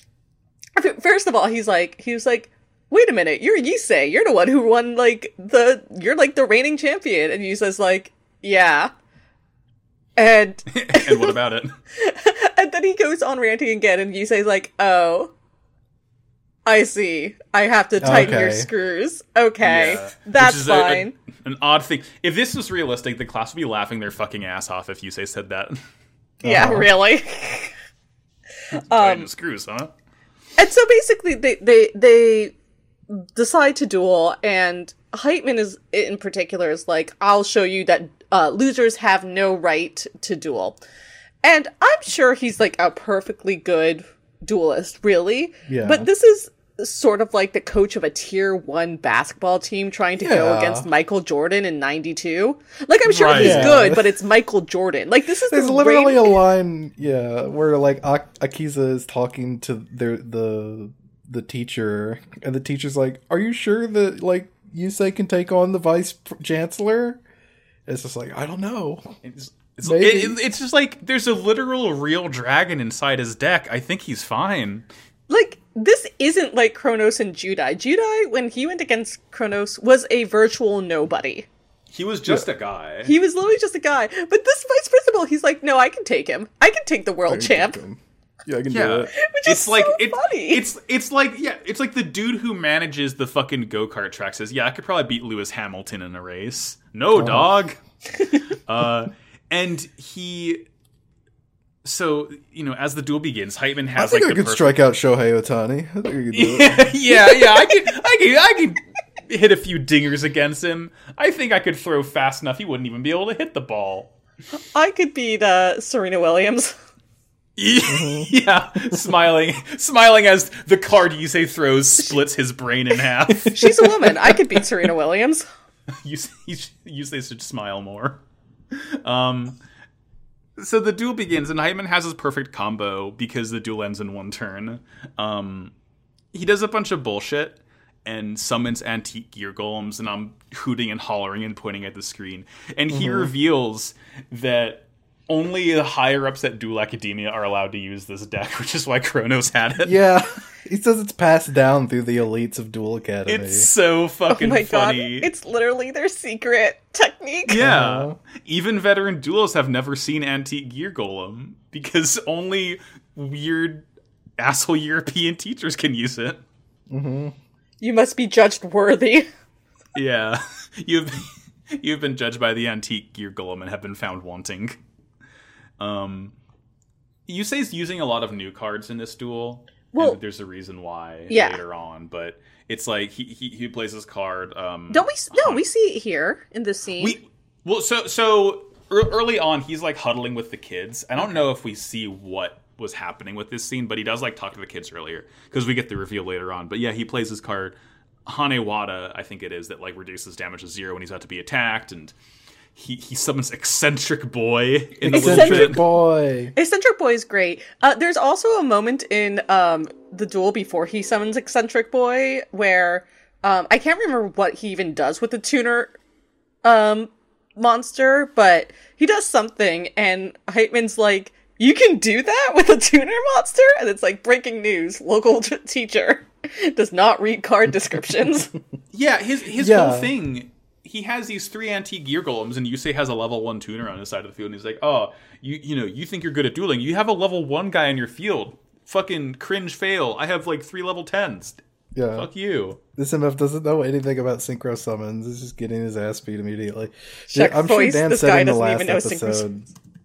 first of all, he's like, he was like, "Wait a minute, you're Yusei. You're the one who won like the. You're like the reigning champion." And Yusei's like, "Yeah." And and what about it? and then he goes on ranting again, and Yusei's like, "Oh." I see. I have to tighten your screws. Okay. Yeah. That's Which is a- a- fine. an odd thing. If this was realistic, the class would be laughing their fucking ass off if Yusei said that. Yeah, Uh-huh. really. Tighten screws, huh? and so basically, they they they decide to duel, and Heitman is in particular is like, "I'll show you that uh, losers have no right to duel," and I'm sure he's like a perfectly good duelist, really. Yeah. But this is sort of like the coach of a tier one basketball team trying to go against Michael Jordan in '92. Like, I'm sure Right. he's Yeah. good, but it's Michael Jordan. Like, this is There's the literally reign- a line, yeah, where like Ak- Akiza is talking to their the the teacher, and the teacher's like, "Are you sure that like Yusei can take on the vice chancellor?" It's just like I don't know. It's- It's, Maybe. it- it- it's just like there's a literal real dragon inside his deck. I think he's fine. Like, this isn't like Kronos and Judai. Judai, when he went against Kronos, was a virtual nobody. He was just a guy. He was literally just a guy. But this vice principal, he's like, no, I can take him. I can take the world champ. Yeah, I can do yeah, it. Which it's is like so it- funny. it's it's like yeah, it's like the dude who manages the fucking go kart track says, "Yeah, I could probably beat Lewis Hamilton in a race." No, dog. uh, and he, so you know, as the duel begins, Heitman I has think like I the could perfect- strike out Shohei Ohtani. I think I could do it. yeah, yeah, I can, I can, I can hit a few dingers against him. I think I could throw fast enough he wouldn't even be able to hit the ball. I could beat uh, Serena Williams. yeah, smiling, smiling as the card Yusei throws splits his brain in half. She's a woman. I could beat Serena Williams. Yusei, Yusei should smile more. Um, so the duel begins, and Heitman has his perfect combo because the duel ends in one turn. Um, he does a bunch of bullshit and summons antique gear golems, and I'm hooting and hollering and pointing at the screen. And he reveals that only the higher ups at Duel Academia are allowed to use this deck, which is why Kronos had it. Yeah, he says it's passed down through the elites of Duel Academy. It's so Oh fucking my funny. god. It's literally their secret technique. Yeah. Uh-huh. Even veteran duelists have never seen Antique Gear Golem because only weird asshole European teachers can use it. You must be judged worthy. Yeah. You've you've been judged by the Antique Gear Golem and have been found wanting. Um Yusei's using a lot of new cards in this duel. Well- there's a reason why Yeah. later on, but it's like he he, he plays his card um Don't we? No, we see it here in this scene. We well, so so early on, he's like huddling with the kids. I don't know if we see what was happening with this scene, but he does like talk to the kids earlier because we get the reveal later on. But yeah, he plays his card Hanewata, I think it is, that like reduces damage to zero when he's about to be attacked, and he he summons eccentric boy in the Eccentric bit. boy. Eccentric Boy is great. Uh, there's also a moment in um, the duel before he summons Eccentric Boy where um, I can't remember what he even does with the tuner um, monster, but he does something, and Heitman's like, "You can do that with a tuner monster," and it's like breaking news: local t- teacher does not read card descriptions. Yeah, his his Yeah. whole thing. He has these three antique gear golems, and Yusei has a level one tuner on his side of the field. And he's like, "Oh, you you know, you think you're good at dueling? You have a level one guy on your field. Fucking cringe fail. I have like three level tens. Yeah. Fuck you." This MF doesn't know anything about synchro summons. He's just getting his ass beat immediately. Check I'm sure voice, Dan this said in the last even know synchro episode.